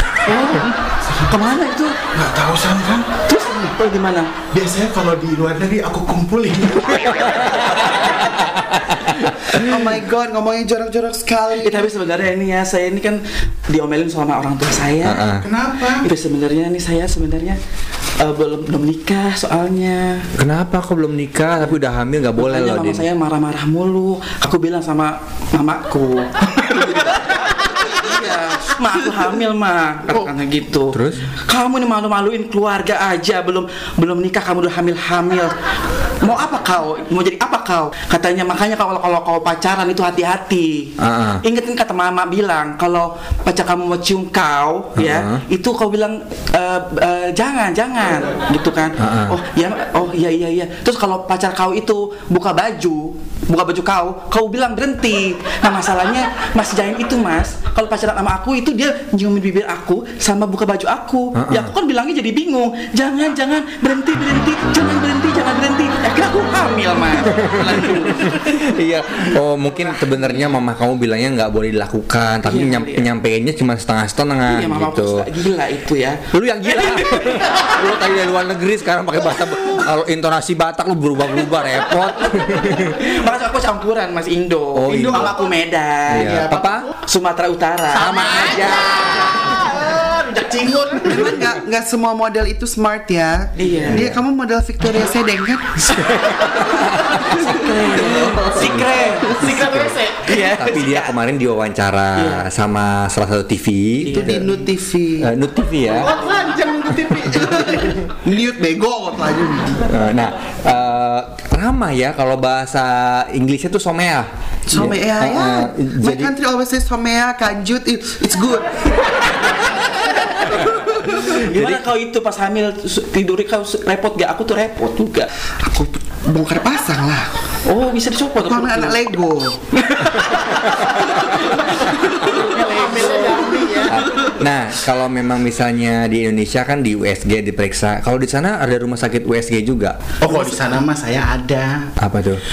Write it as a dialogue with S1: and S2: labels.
S1: Kemana itu?
S2: Nggak tahu sam kan?
S1: Terus oh, gimana?
S2: Biasanya kalau di luar negeri aku kumpulin.
S3: Oh my god, ngomongnya jorok-jorok sekali.
S1: Eh, tapi sebenarnya ini ya saya ini kan diomelin sama orang tua saya.
S4: Ah, ah.
S2: Kenapa?
S1: Itu sebenarnya nih saya sebenarnya eh, belum belum nikah soalnya.
S4: Kenapa kok belum nikah tapi udah hamil nggak boleh
S1: Makanya
S4: loh,
S1: mama
S4: Din.
S1: saya marah-marah mulu. Aku bilang sama mamaku. Iya, Ma aku hamil ma katanya gitu.
S4: Oh. Terus?
S1: Kamu nih malu-maluin keluarga aja belum belum nikah kamu udah hamil-hamil. Mau apa kau? Mau jadi apa kau? Katanya makanya kalau kalau kau pacaran itu hati-hati.
S4: Ah, ah.
S1: Ingetin kata mama bilang kalau pacar kamu mau cium kau ya itu kau bilang "E, e, jangan jangan gitu kan.
S4: Ah, ah.
S1: Oh Ya, oh iya iya iya. Terus kalau pacar kau itu buka baju, buka baju kau, kau bilang berhenti. Nah masalahnya Mas Jain itu Mas, kalau pacaran sama aku itu dia nyiumin bibir aku sama buka baju aku.
S4: Heeh.
S1: Ya aku kan bilangnya jadi bingung. Jangan jangan berhenti berhenti, jangan berhenti jangan berhenti. Akhirnya aku hamil Mas. Langsung.
S4: iya oh mungkin sebenarnya mama kamu bilangnya nggak boleh dilakukan tapi
S1: Iya,
S4: nyam,
S1: iya.
S4: penyampaiannya cuma setengah setengah
S1: Iya mama aku
S4: gitu
S1: suka gila itu ya.
S4: lu yang gila lu tadi dari luar negeri sekarang pakai bahasa kalau intonasi batak lu berubah-berubah repot
S1: Makanya aku campuran Mas Indo.
S4: Oh,
S1: Indo
S4: iya.
S1: sama aku Medan.
S4: iya papa
S1: Sumatera Utara.
S4: Sama aja.
S2: Ah, Rujak cingur.
S3: Cuman nggak nggak semua model itu smart ya.
S1: Iya.
S3: Dia kamu model Victoria Sedeng kan?
S1: Sikre.
S2: Sikat rese.
S1: Iya.
S4: tapi dia kemarin diwawancara sama salah satu TV itu
S3: Di Nut TV.
S4: eh, Nut TV ya
S2: Kot lanjang ke TV.
S3: Newt bego kot aja.
S4: Eh, nah eh, ramah ya kalau bahasa Inggrisnya tuh somea
S3: Somea ya.
S4: Eh, eh,
S3: My
S4: jadi
S3: country always says Somea, kanjut, it- it's good.
S1: Gimana kau itu pas hamil su- tidurnya kau su- repot gak? Aku tuh repot juga.
S3: Aku bongkar pasang lah.
S1: Oh bisa dicopot.
S3: Aku anak, anak Lego.
S4: Nah, kalau memang misalnya di Indonesia kan di USG diperiksa. Kalau di sana ada rumah sakit USG juga.
S2: Oh kalau di sana mah saya ada.
S4: Apa tuh?